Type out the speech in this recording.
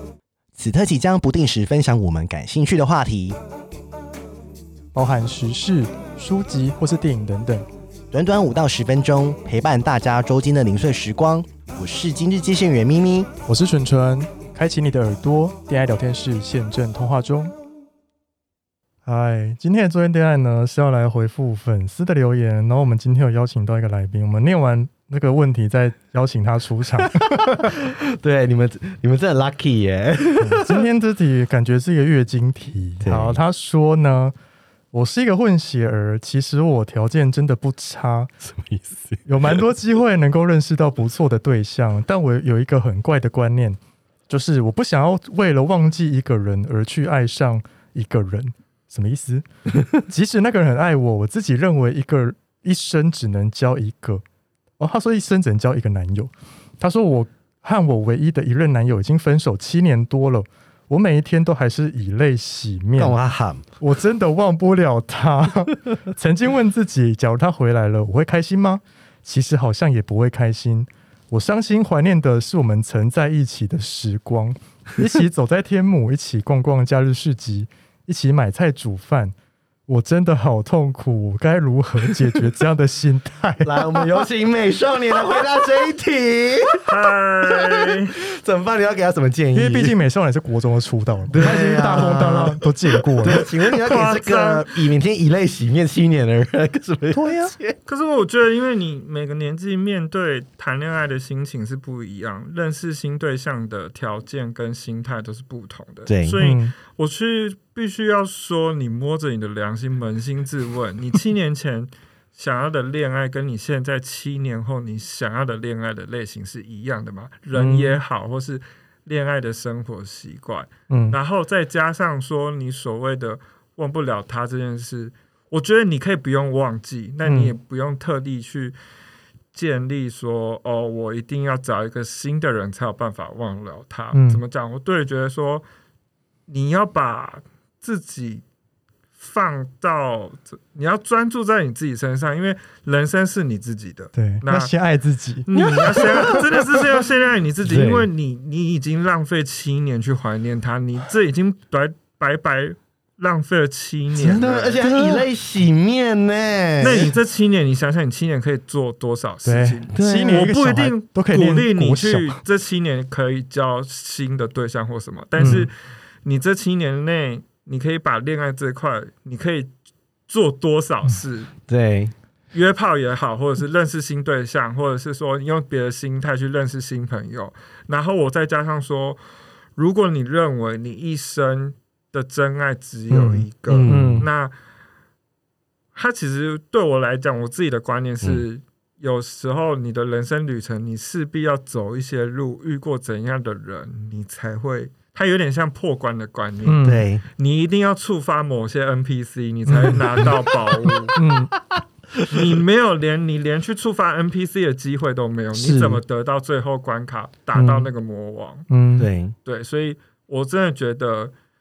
此特辑将不定时分享我们感兴趣的话题，包含时事、书籍或是电影等等。短短五到十分钟，陪伴大家周间的零碎时光。我是今日接线员咪咪，我是纯纯，开启你的耳朵，恋爱聊天室现正通话中。嗨，今天的周间恋爱呢是要来回复粉丝的留言，然后我们今天有邀请到一个来宾，我们念完那个问题再邀请他出场。对你们，你们真的 lucky 耶！今天这题感觉是一个月经题。对好，他说呢，我是一个混血儿，其实我条件真的不差，什么意思？有蛮多机会能够认识到不错的对象，但我有一个很怪的观念，就是我不想要为了忘记一个人而去爱上一个人。什么意 思？即使那个人很爱我，我自己认为一个一生只能交一个。哦，他说一生只能交一个男友。他说我和我唯一的一任男友已经分手七年多了，我每一天都还是以泪洗面。干嘛喊？我真的忘不了 他。曾经问自己，假如他回来了，我会开心吗？其实好像也不会开心。我伤心怀念的是我们曾在一起的时光，一起走在天 母，一起逛逛假日市集，一起买菜煮饭。我真的好痛苦，我该如何解决这样的心 态？ 来，我们有请美少年来回答这一题。 怎么办？你要给他什么建议？因为毕竟美少年是国中就出道了嘛，啊他已经大风大浪都见过了。对，请问你要给这个以每天以泪洗面七年的人什么？对呀、啊可是我觉得，因为你每个年纪面对谈恋爱的心情是不一样，认识新对象的条件跟心态都是不同的。对所以嗯，我去必须要说，你摸着你的良心，扪心自问，你七年前想要的恋爱，跟你现在七年后你想要的恋爱的类型是一样的吗？嗯人也好，或是恋爱的生活习惯。嗯，然后再加上说你所谓的忘不了他这件事，我觉得你可以不用忘记，那你也不用特地去建立说、哦，我一定要找一个新的人才有办法忘了他。嗯怎么讲？我对觉得说你要把自己。放到你要专注在你自己身上，因为人生是你自己的。对，那那先爱自己。你要先真的是先要先爱你自己，对因为你你已经浪费七年去怀念他，你这已经白白白浪费了七年真的，而且还以泪洗面呢。那你这七年，你想想，你七年可以做多少事情？对七年我一个小不孩一定都可以鼓励练你国小去这七年可以交新的对象或什么，但是嗯你这七年内，你可以把恋爱这块，你可以做多少事？对，约炮也好，或者是认识新对象，或者是说你用别的心态去认识新朋友。然后我再加上说，如果你认为你一生的真爱只有一个，嗯那他其实对我来讲，我自己的观念是。嗯有时候你的人生旅程，你势必要走一些路，遇过怎样的人，你才会。它有点像破关的观念，嗯，对，你一定要触发某些 NPC，你才会拿到宝 物。嗯，你没有连你连去触发 NPC 的机会都没有，是你怎么得到最后关卡打到那个魔王？嗯，对，对，所以我真的觉得